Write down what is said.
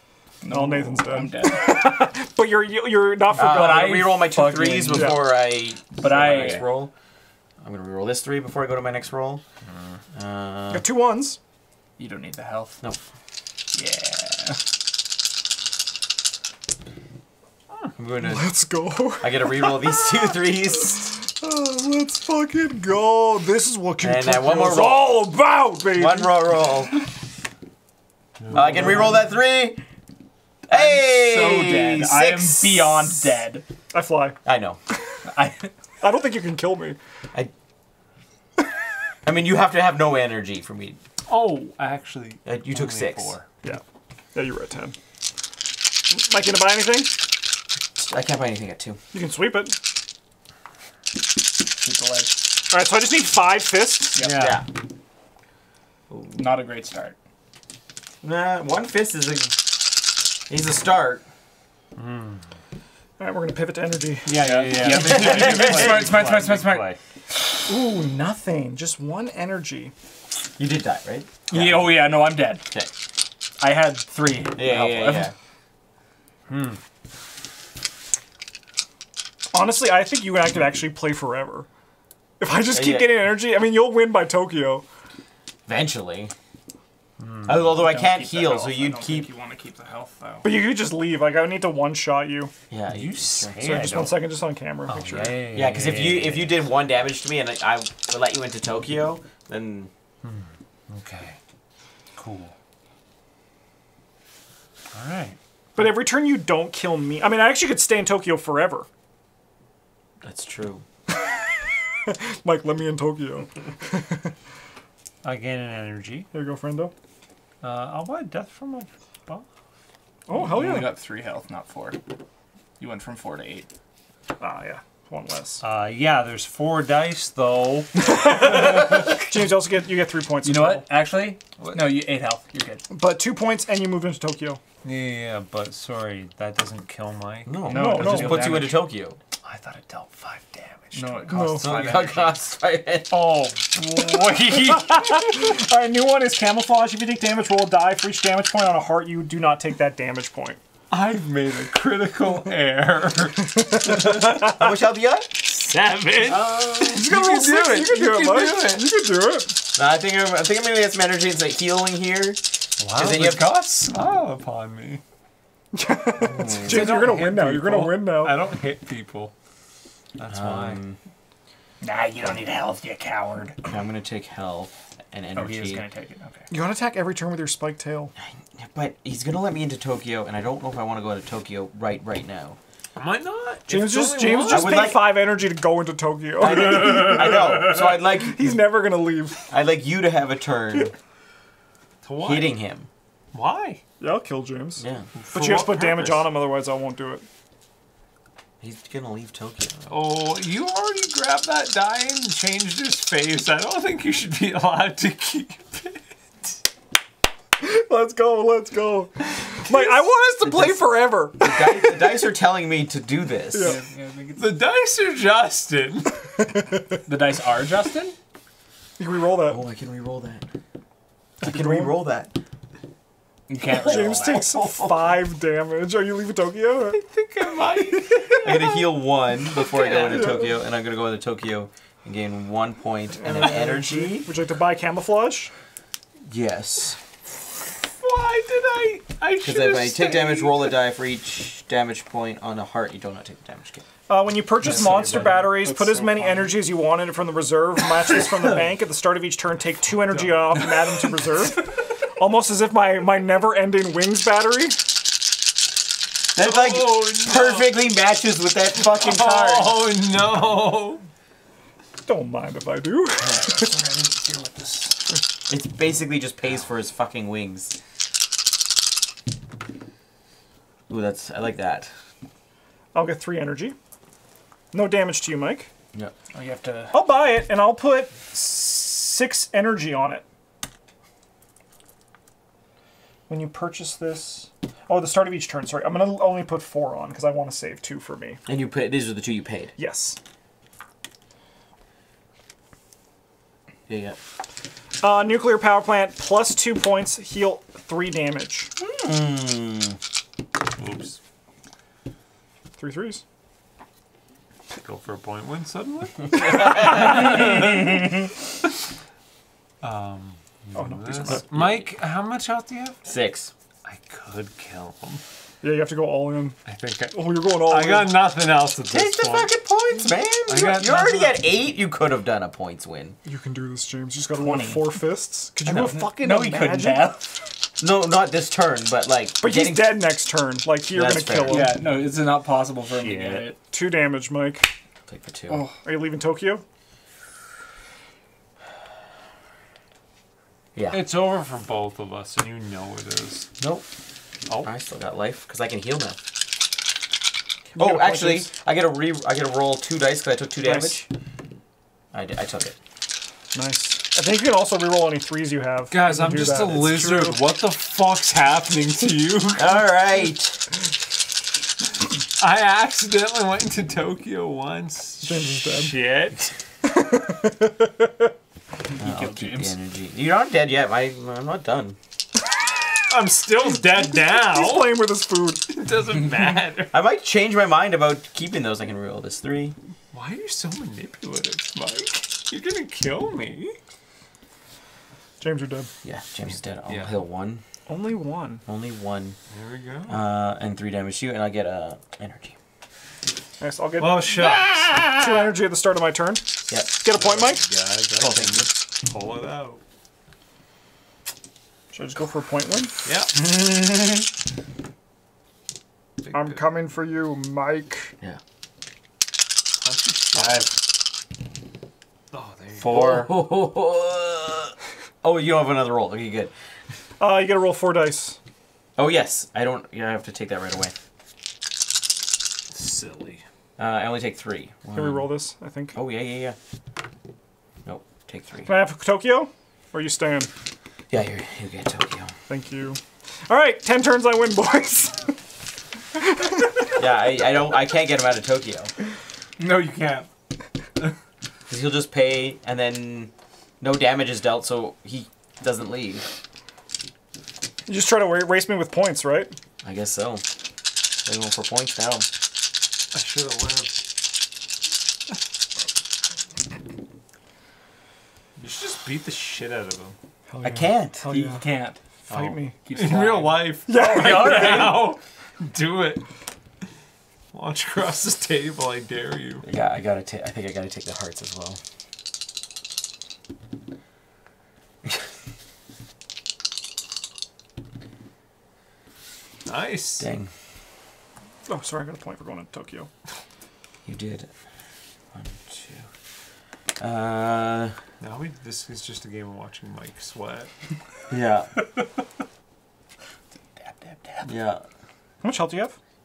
No, Nathan's I'm dead. dead. But you're you're not Uh, forgotten. I reroll my two threes fucking- threes Yeah. before I. But my I- next roll. I'm gonna reroll this three before I go to my next roll. Mm-hmm. Uh, Got two ones. You don't need the health. no, Yeah. I'm going to. Let's go. I gotta reroll these two threes. Oh, let's fucking go. This is what And then one more Utopia is roll. all about, baby. One roll roll. I can reroll that three. Hey, So dead. I am beyond dead. I fly. I know. I I don't think you can kill me. I I mean, you have to have no energy for me. Oh, actually. Uh, you took six. Four. Yeah. Yeah, you were at 10. Mike, gonna buy anything? I can't buy anything at two. You can sweep it. Keep the ledge. All right, so I just need five fists. Yep. Yeah. Not a great start. Nah, one fist is a. He's a start. All right, we're gonna pivot to energy. Yeah, yeah, yeah. Yep. smart, smart, smart, smart, smart. Play. Ooh, nothing. Just one energy. You did die, right? Yeah, oh yeah, no, I'm dead. Okay. I had three. Yeah, health yeah, left. yeah. Hmm. Honestly, I think you and I could actually play forever. If I just uh, keep yeah. getting energy, I mean, you'll win by Tokyo. Eventually. Hmm. Although I can't heal, so you'd don't keep. think you want to keep the health though. But you could just leave. Like, I need to one-shot you. Yeah, You sure. say So I just don't. one second, just on camera. Oh, make sure. Yeah, yeah, Yeah, because if you if you did one damage to me and I, I would let you into Tokyo, then hmm, Okay. Cool. All right. But every turn you don't kill me. I mean, I actually could stay in Tokyo forever. that's true. Mike, let me in Tokyo. I gain an energy. There you go, friendo. Uh, I'll buy death from my buff. Oh, hell You only yeah. got three health, not four. You went from four to eight. Ah, yeah. One less. Uh, yeah, there's four dice though. James, you also get you get three points. You know well. what? Actually, no, you eight health. You're good. But two points, and you moved into Tokyo. yeah, yeah, but sorry, that doesn't kill my. No, No, No, it no. just puts you into Tokyo. I thought it dealt five damage. No, it costs So five you energy. cost five energy. Oh boy. All right, new one is camouflage. If you take damage, roll a die. For each damage point on a heart, you do not take that damage point. I've made a critical error. How much health you got? Seven. Uh, you can roll six. You can do it, You Mike. can do it. You can do it. No, I think I'm, I think I'm gonna get some energy into healing here. Wow, then the you have- gods smile ah, upon me. James, you're gonna win hit now. You're gonna win now. I don't hit people. That's why. Um, Nah, you don't need health, you coward. I'm gonna take health and energy. Oh, he is gonna take it. Okay. You want to attack every turn with your spiked tail. but he's gonna let me into Tokyo, and I don't know if I want to go into Tokyo right right now. Am I might not. James It's just James one. just I paid like- five energy to go into Tokyo. I know. So I'd like He's never gonna leave. I'd like you to have a turn To what? hitting him. Why? Yeah, I'll kill James. Yeah. But you have to put damage on him, otherwise I won't do it. He's gonna leave Tokyo. Oh, you already grabbed that die and changed his face. I don't think you should be allowed to keep it. Let's go, let's go. Mike, I want us to play dice- forever. The dice, the dice are telling me to do this. Yeah. The dice are Justin. The dice are Justin. You can re-roll that. Oh, I can re-roll that. I can re-roll that. You can't. James takes five damage. Are you leaving Tokyo? I think I might. I'm gonna heal one before I go into Tokyo, and I'm gonna go into Tokyo and gain one point and an energy. Would you like to buy camouflage? Yes. Why did I? I should Because if I take damage, roll a die for each damage point on a heart. You do not take the damage. Okay. Uh, when you purchase monster buddy. batteries, That's put as so many funny. energy as you want in it from the reserve. Match this from the bank. At the start of each turn, take two energy off and add them to reserve. Almost as if my, my never-ending wings battery. That like Oh, no. perfectly matches with that fucking card. Oh no! Don't mind if I do. Sorry, I didn't hear what this. It basically just pays for his fucking wings. Ooh, that's I like that. I'll get three energy. No damage to you, Mike. Yeah. Oh, you have to. I'll buy it, and I'll put six energy on it. When you purchase this... Oh, the start of each turn, sorry. I'm going to only put four on, because I want to save two for me. And you pay. These are the two you paid. Yes. Yeah, yeah. Uh, nuclear power plant, plus two points, heal three damage. Hmm. Oops. Three threes. go for a point win suddenly. um, Oh no, these are this- not. Mike, how much health do you have? Six. I could kill him. Yeah, you have to go all in. I think I, Oh, you're going all in. I in. got nothing else at this Take the point. fucking points, man. I You- got You're already nothing. at eight. You could have done a points win. You can do this, James. You just gotta roll 20. four fists. Could you have fucking no, he couldn't have. No, not this turn, but like. But getting- he's dead next turn. Like you're That's gonna kill him. Yeah, no, it's not possible for him to Shit. get it. Two damage, Mike. Take the two. Oh, are you leaving Tokyo? Yeah. It's over for both of us, and you know it is. Nope. Oh, I still got life because I can heal now. You Oh, actually, I get to re. I get to roll two dice because I took two Nice. damage. I, did, I took it. Nice. I think you can also reroll any threes you have. guys, You I'm just that. a It's lizard. true. What the fuck's happening to you? All right. I accidentally went into Tokyo once. James is Shit. I'll killed keep James. the energy. You're not dead yet. I, I'm not done. I'm still dead now. He's playing with his food. It doesn't matter. I might change my mind about keeping those. I can reroll this three. Why are you so manipulative, Mike? You're gonna kill me. James, you're dead. Yeah, James is dead. I'll Yeah. heal one. Only one. Only one. There we go. Uh, and three damage to you, and I'll get uh, energy. Nice. I'll get well, shucks. two energy at the start of my turn. Yep. Get a point, Mike. Guys, Oh, I thank can pull it out. Should I just go for a point win? Yeah. I'm coming for you, Mike. Yeah. Five. Oh, there you Four. oh, you have another roll. Okay, good. Uh, you gotta roll four dice. Oh yes, I don't. Yeah, I have to take that right away. Silly. Uh, I only take three. Can we roll this? I think. Oh yeah, yeah, yeah. Nope, take three. Can I have Tokyo? Or are you staying? Yeah, you you get Tokyo. Thank you. All right, ten turns, I win, boys. Yeah, I, I don't. I can't get him out of Tokyo No, you can't. because he'll just pay, and then no damage is dealt, so he doesn't leave. you just try to race me with points, right? I guess so. They're going for points now. I should have lived. You should just beat the shit out of him. Hell I can't. Hell He yeah. can't. Fight Oh. me. Keeps In real life. Yeah. Right now. Do it. Launch across the table, I dare you. Yeah, I gotta take. I think I gotta take the hearts as well. Nice. Dang, Oh, sorry, I got a point for going to Tokyo. you did. One, two. Uh, Now we, this is just a game of watching Mike sweat. yeah, Dab, dab, dab. yeah. How much health do you have?